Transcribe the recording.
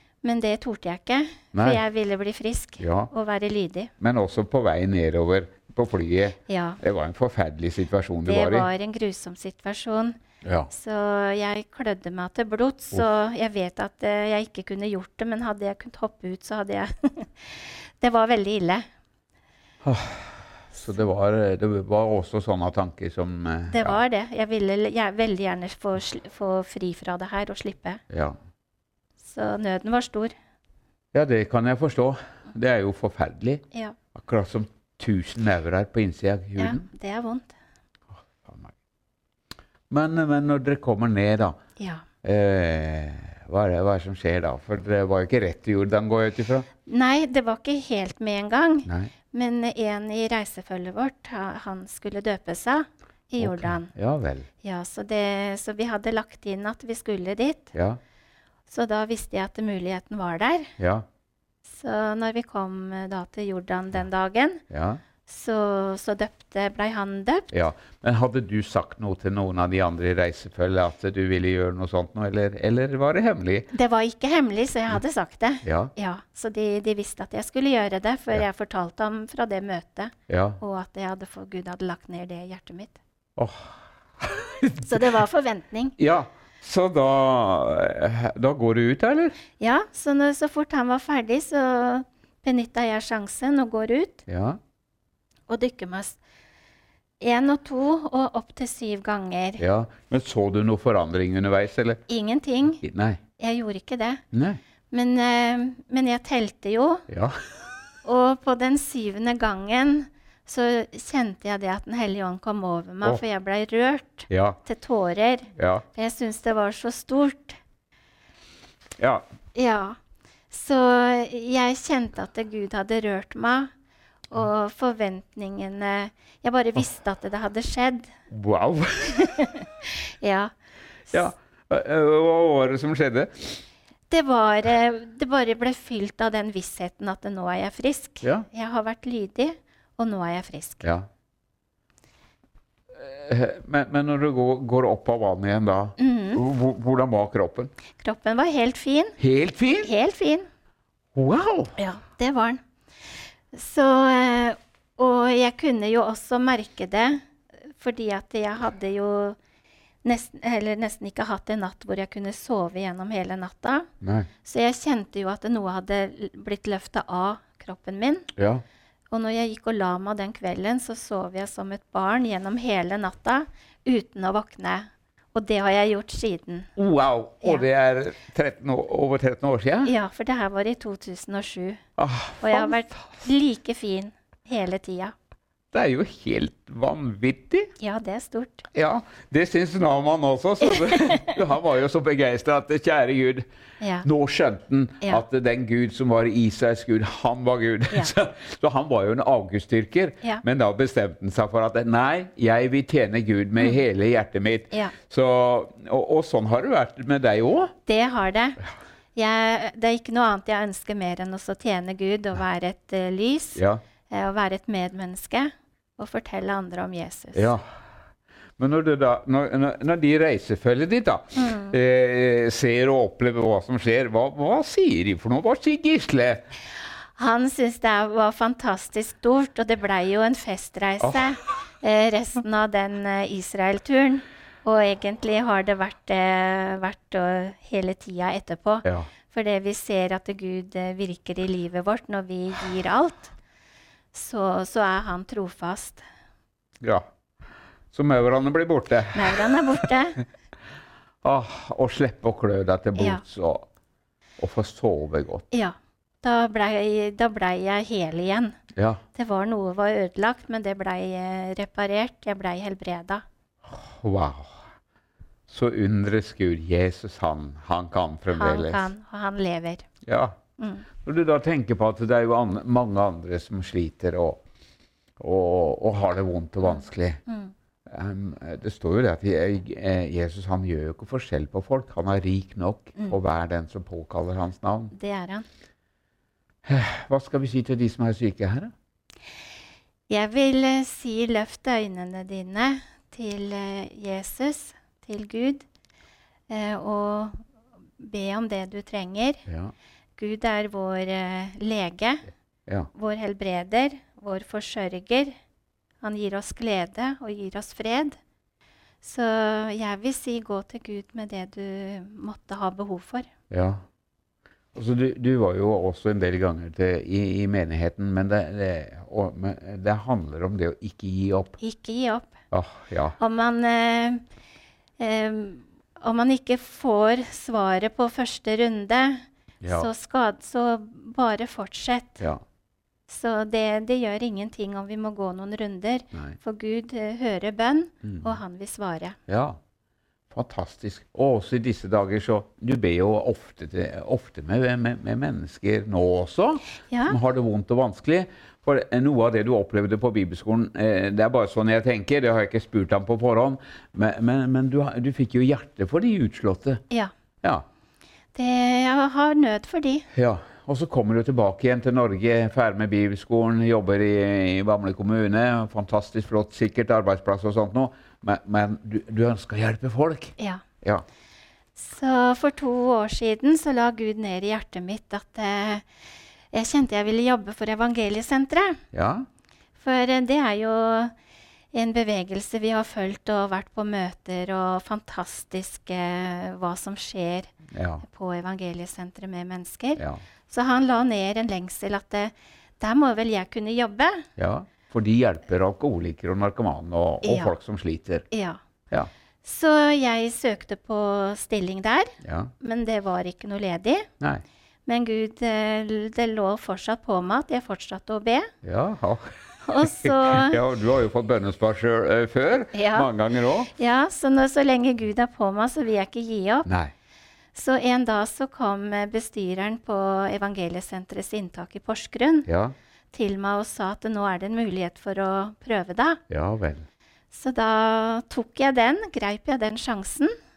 men det torde jeg ikke. Nei. For jeg ville bli frisk Ja. og være lydig. Men også på vei nedover på flyet. Ja. Det var en forferdelig situasjon du Det var i. var en grusom situasjon. Ja. Så jeg klødde meg til blods. Så jeg vet at eh, jeg ikke kunne gjort det, men hadde jeg kunnet hoppe ut, så hadde jeg Det var veldig ille. Så det var, det var også sånne tanker som eh, Det ja. var det. Jeg ville l- jeg veldig gjerne få, sli- få fri fra det her og slippe. Ja. Så nøden var stor. ja, det kan jeg forstå. Det er jo forferdelig. Ja. Akkurat som 1000 euro her på innsida av ja huden. det er vondt. Faen meg. Men, men når dere kommer ned, da Ja. eh, hva, er det, hva er det som skjer da? For det var jo ikke rett til Jordan, går jeg ut ifra? Nei, det var ikke helt med en gang. Nei. Men en i reisefølget vårt, ha- han skulle døpe seg i Ok. Jordan. Ja vel. Ja, så, det, så vi hadde lagt inn at vi skulle dit. Ja. Så da visste jeg at muligheten var der. Ja. Så når vi kom eh, da til Jordan den dagen, Ja. så, så døpte, blei han døpt. Ja. Men hadde du sagt noe til noen av de andre i reisefølget at du ville gjøre noe sånt nå, eller, eller var det hemmelig? Det var ikke hemmelig, så jeg hadde sagt det. Ja. Ja, Så de, de visste at jeg skulle gjøre det, for jeg fortalte ham fra det møtet, Ja. og at jeg hadde for, Gud hadde lagt ned det i hjertet mitt. Åh. Så det var forventning. ja. Så da, da går du ut, da, eller? Ja, så når, så fort han var ferdig, så benytta jeg sjansen og går ut Ja. og dykker meg én og to og opp til syv ganger. ja. Men så du noe forandring underveis, eller? Ingenting. Nei. Jeg gjorde ikke det. Nei. Men, eh, men jeg telte jo, Ja. og på den syvende gangen så kjente jeg det at Den hellige ånd kom over meg, Åh. for jeg blei rørt Ja. til tårer. Ja. For jeg syntes det var så stort. ja. Ja. Så jeg kjente at Gud hadde rørt meg, og Mm. forventningene Jeg bare visste at det hadde skjedd. Wow. Ja. ja. Eh, eh, Hva var det som skjedde? Det, var, eh, det bare ble fylt av den vissheten at nå er jeg frisk. Ja. Jeg har vært lydig, og nå er jeg frisk. Ja. Eh, Men, men når du går, går opp av vannet igjen da, Mhm. hvor- hvordan var kroppen? Kroppen var helt fin. Helt fin! Helt fin. Wow! Ja, det var den. Så eh, Og jeg kunne jo også merke det, fordi at jeg hadde jo nesten, eller nesten ikke hatt en natt hvor jeg kunne sove gjennom hele natta. Nei. Så jeg kjente jo at noe hadde l- blitt løfta av kroppen min. Ja. Og når jeg gikk og la meg den kvelden, så sov jeg som et barn gjennom hele natta uten å våkne. Og det har jeg gjort siden. Wow! Og Ja. det er 13 år, over 13 år siden? Ja, for det her var i 2007. Ah, Og jeg har vært like fin hele tida. det er jo helt vanvittig! Ja, det er stort. Ja, det syns Naman også. Så det, han var jo så begeistra at kjære Gud, Ja. Nå skjønte han Ja. at den Gud som var Isaks Gud, han var Gud. Ja. Så, så han var jo en avgudsdyrker. Ja. Men da bestemte han seg for at nei, jeg vil tjene Gud med hele hjertet mitt. Mm. Ja. Så, og, og sånn har det vært med deg òg. Det har det. Jeg, det er ikke noe annet jeg ønsker mer enn også å tjene Gud og være et eh, lys. Ja. eh, og være et medmenneske og fortelle andre om Jesus. Ja. Men når, du da, når, når- når de reisefølget ditt da, eh, ser og opplever hva som skjer, hva, hva sier de for noe? Hva sier Gisle? Han syntes det var fantastisk stort, og det blei jo en festreise eh, resten av den eh, Israel-turen. Og egentlig har det vært, eh, vært eh, hele tida etterpå. Ja. Fordi vi ser at Gud eh, virker i livet vårt når vi gir alt. Så, så er han trofast. ja. Så maurene blir borte. Maurene er borte. Åh, å slippe å klø deg til Ja. blods og, og få sove godt. Ja. Da blei da blei jeg hel igjen. Ja. Det var noe var ødelagt, men det blei eh, reparert. Jeg blei helbreda. Wow. Så undres Gud. Jesus, han, han kan Han fremdeles. kan, og han lever. Mm, Ja. Når du da tenker på at det er jo an mange andre som sliter og, og, og har det vondt og vanskelig mm. Em, Det står jo det at Je- eh, Jesus han gjør jo ikke forskjell på folk. Han er rik nok Mm. på hver den som påkaller hans navn. Det er han. Hva skal vi si til de som er syke her? da? Jeg vil eh, si løft øynene dine til eh, Jesus, til Gud, eh, og be om det du trenger. Ja. Gud er vår eh, lege, ja. vår helbreder, vår forsørger. Han gir oss glede og gir oss fred. Så jeg vil si gå til Gud med det du måtte ha behov for. Ja. Altså, du, du var jo også en del ganger til, i, i menigheten, men det, det, og, men det handler om det å ikke gi opp. Ikke gi opp. Åh, ja. Om man, eh, eh, om man ikke får svaret på første runde, Ja. så, skad, så bare fortsett. ja. Så det, det gjør ingenting om vi må gå noen runder. Nei. For Gud eh, hører bønn, Mm. og han vil svare. Ja. Fantastisk. Og også i disse dager så Du ber jo ofte, til, ofte med, med, med mennesker nå også. Ja, som har det vondt og vanskelig. For eh, noe av det du opplevde på bibelskolen, eh, det er bare sånn jeg tenker, det har jeg ikke spurt ham på forhånd, men, men, men du, har- du fikk jo hjerte for de utslåtte. ja. Ja. Det, jeg har nød for de. ja. Og så kommer du tilbake igjen til Norge, ferdig med bibelskolen, jobber i, i Bamble kommune. Fantastisk flott, sikkert arbeidsplass og sånt noe. Men, men du, du ønsker å hjelpe folk. Ja. Ja. Så for to år siden så la Gud ned i hjertet mitt at eh, jeg kjente jeg ville jobbe for Evangeliesenteret. ja. For eh, det er jo en bevegelse vi har fulgt og vært på møter, og fantastisk eh, hva som skjer Ja. på Evangeliesenteret med mennesker. Ja. Så han la ned en lengsel at eh, der må vel jeg kunne jobbe? ja. For de hjelper alkoholikere og narkomane og, og Ja. folk som sliter. Ja. Ja. Så jeg søkte på stilling der, ja. men det var ikke noe ledig. Nei. Men Gud, eh, det lå fortsatt på meg at jeg fortsatte å be. Ja. ja. Og så, ja du har jo fått bønnesvar sjøl eh, før. Ja. Mange ganger òg. ja, så når, så lenge Gud er på meg, så vil jeg ikke gi opp. Nei. Så en dag så kom eh, bestyreren på Evangeliesenterets inntak i Porsgrunn Ja. til meg og sa at nå er det en mulighet for å prøve deg. Ja vel. Så da tok jeg den, greip jeg den sjansen.